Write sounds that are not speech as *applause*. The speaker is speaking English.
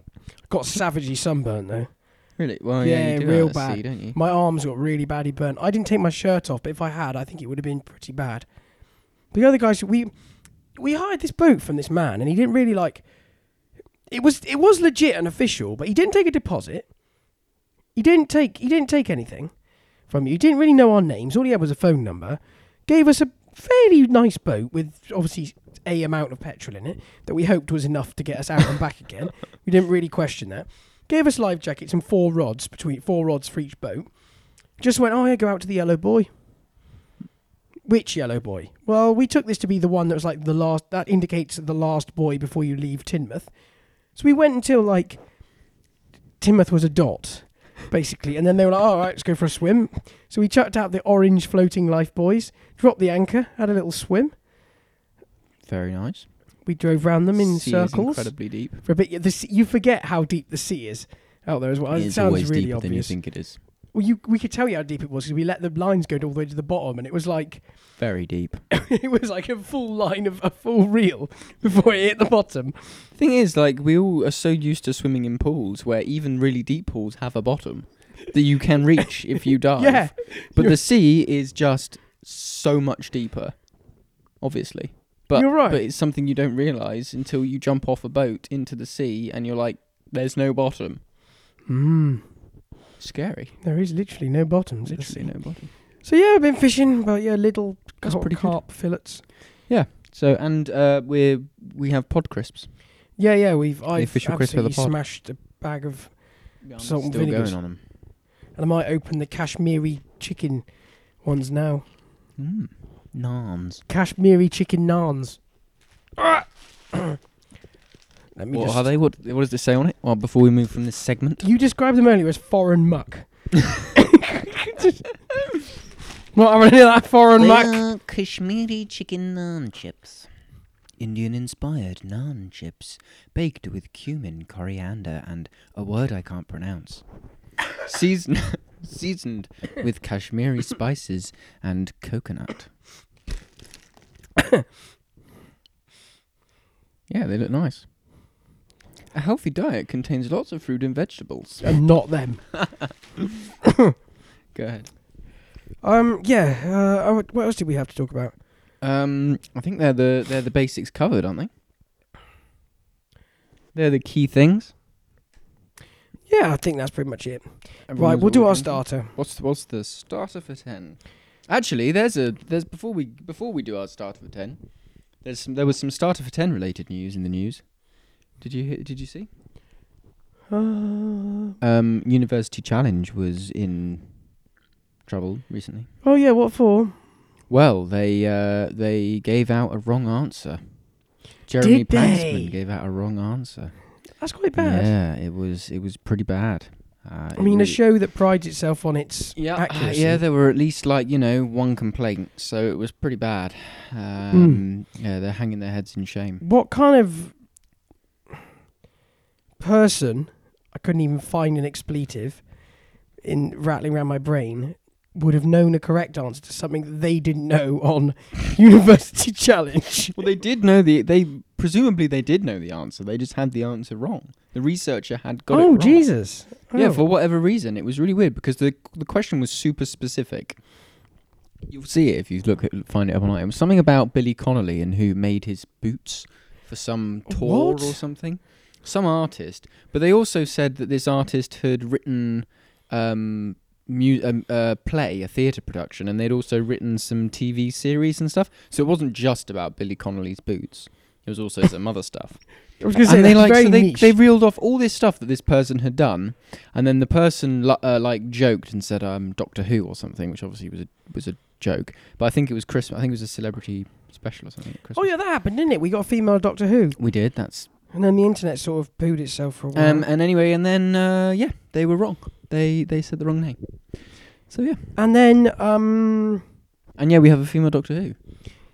got savagely sunburnt though. Really? Well, yeah, Yeah, you do real that at sea, bad. don't you? My arms got really badly burnt. I didn't take my shirt off, but if I had, I think it would have been pretty bad. The other guys, we we hired this boat from this man, and he didn't really like. It was it was legit and official, but he didn't take a deposit. He didn't take he didn't take anything from you. He didn't really know our names. All he had was a phone number. Gave us a fairly nice boat with obviously a amount of petrol in it that we hoped was enough to get us out and back again. We didn't really question that. Gave us life jackets and four rods between four rods for each boat. Just went, oh yeah, go out to the yellow boy. Which yellow boy? Well, we took this to be the one that was like the last. That indicates the last boy before you leave Tynmouth. So we went until like Tynmouth was a dot, basically, and then they were like, all right, let's go for a swim. So we chucked out the orange floating life buoys, dropped the anchor, had a little swim. Very nice. We drove round them in sea circles Is incredibly deep. for a bit. The, sea- you forget how deep the sea is out there as well. it It, is sounds always really deeper obvious. than you think it is. Well, you, we could tell you how deep it was because we let the lines go all the way to the bottom, and it was like Very deep. *laughs* it was like a full line of a full reel before it hit the bottom. Thing is, like, we all are so used to swimming in pools where even really deep pools have a bottom that you can reach if *laughs* you dive. Yeah, But You're- the sea is just so much deeper, obviously. But You're right. But it's something you don't realise until you jump off a boat into the sea and you're like, "There's no bottom." Hmm. mm, Scary. there is literally no bottoms. It's- Literally no bottom. So yeah, I've been fishing, but yeah, little That's car- pretty good. carp fillets. So and uh, we're we have pod crisps. Yeah, yeah, we've I've official crisp of the pod. absolutely smashed a bag of, Salt and still vinegars. going on them. and I might open the Kashmiri chicken ones now. Mm. Nams. Kashmiri chicken naans. *coughs* Ah! Let me What just. are they? What What does it say on it? Well, before we move from this segment, You described them earlier as *laughs* foreign muck. *laughs* Not having any of that foreign muck. are Kashmiri chicken naan chips. Indian inspired naan chips, baked with cumin, coriander, and a word I can't pronounce. *laughs* Season- seasoned with Kashmiri spices and coconut. *coughs* yeah, they look nice. A healthy diet contains lots of fruit and vegetables. And not them. Go ahead. Um, yeah. Uh, I would- what else did we have to talk about? Um, I think they're the they're the basics covered, aren't they? They're the key things. Yeah, I think that's pretty much it. right, Everyone's we'll do all our good? starter. What's what's the starter for ten? Actually, there's a there's before we before we do our starter for ten, there's some, there was some starter for ten related news in the news. Did you hear- did you see? Uh, Um, University Challenge was in trouble recently. oh yeah, what for? Well, they uh, they gave out a wrong answer. Jeremy Did they? Paxman gave out a wrong answer. That's quite bad. Yeah, it was it was pretty bad. Uh, I mean, it a wa- show that prides itself on its Yeah, uh, accuracy. yeah, there were at least like you know one complaint, so it was pretty bad. Um, Hmm. Yeah, they're hanging their heads in shame. what kind of person I couldn't even find an expletive in rattling around my brain would have known a correct answer to something that they didn't know on *laughs* University Challenge. Well, they did know the they presumably they did know the answer. They just had the answer wrong. The researcher had got it oh wrong. Jesus! Yeah, Oh. for whatever reason, it was really weird because the the question was super specific. You'll see it if you look at, find it up online. It was something about Billy Connolly and who made his boots for some tour What? or something, some artist. But they also said that this artist had written um, mu- um, a play, a theatre production, and they'd also written some TV series and stuff. So it wasn't just about Billy Connolly's boots. It was also some other stuff I was going to say and they that's like very so they, niche. they reeled off all this stuff that this person had done, and then the person li- uh, like joked and said, "Um, Doctor Who" or something, which obviously was a was a joke. But I think it was Christmas. I think it was a celebrity special or something. At Christmas. oh yeah, that happened, didn't it? We got a female Doctor Who, we did. That's and then the internet sort of pooed itself for a while. um, and anyway, and then uh, yeah, they were wrong. They they said the wrong name. So yeah, and then um, and yeah, we have a female Doctor Who.